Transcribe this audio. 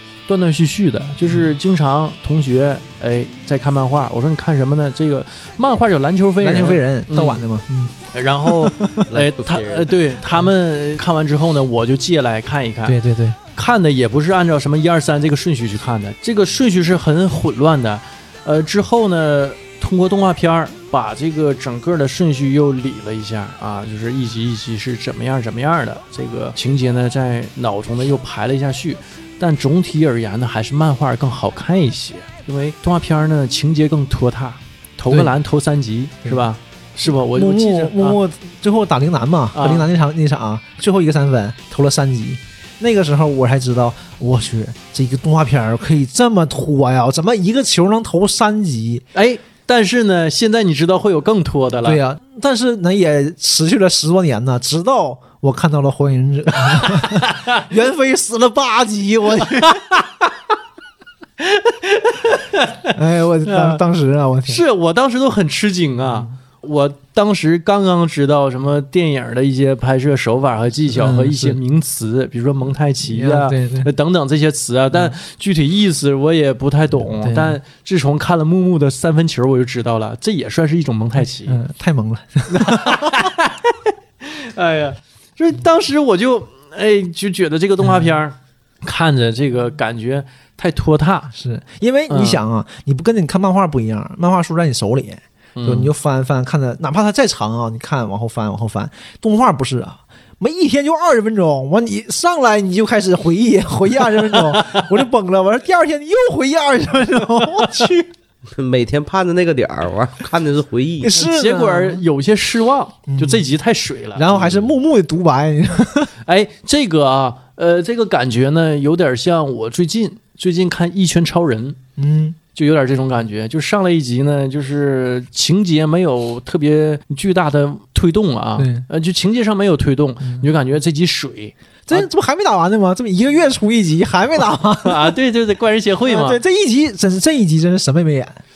断断续续的，就是经常同学哎在看漫画，我说你看什么呢？这个漫画叫篮球飞人，篮球飞人嗯盗版的嘛，嗯，然后 哎他呃对他们看完之后呢，我就借来看一看，对对对，看的也不是按照什么一二三这个顺序去看的，这个顺序是很混乱的。呃，之后呢，通过动画片儿把这个整个的顺序又理了一下啊，就是一集一集是怎么样怎么样的，这个情节呢在脑中呢又排了一下序。但总体而言呢，还是漫画更好看一些，因为动画片儿呢情节更拖沓，投个篮投三集是吧？是不？我木我记着啊木木木最后打陵南嘛，啊和陵南那场那场最后一个三分投了三级。那个时候我才知道，我去，这个动画片儿可以这么拖呀？怎么一个球能投三级？哎，但是呢，现在你知道会有更拖的了。对呀、但是呢也持续了十多年呢，直到我看到了《火影忍者》，猿飞死了八集，我天。哎，我当 当时啊，我天，是我当时都很吃惊啊！我当时刚刚知道什么电影的一些拍摄手法和技巧嗯和一些名词，比如说蒙太奇啊，等等这些词啊，但具体意思我也不太懂。对但自从看了木木的三分球，我就知道了，这也算是一种蒙太奇。嗯，太萌了。哎呀，所以当时我就哎就觉得这个动画片儿看着这个感觉太拖沓，是因为你想啊，你不跟你看漫画不一样，漫画书在你手里，就你就翻翻看着，哪怕它再长啊，你看往后翻往后翻，动画不是啊。没一天就二十分钟，完你上来你就开始回忆回忆二十分钟，我就崩了。完了第二天你又回忆二十分钟，我去，每天盼着那个点儿，完看的是回忆。是结果有些失望，就这集太水了。然后还是木木的独白，哎，这个啊，呃，这个感觉呢，有点像我最近最近看《一拳超人》，嗯，就有点这种感觉。就上来一集呢，就是情节没有特别巨大的推动啊，呃，就情节上没有推动，你就感觉这集水这这不还没打完呢吗？这不一个月出一集，还没打完。啊，对对对，怪人协会嘛。对，这一集真是这一集真是什么也没演。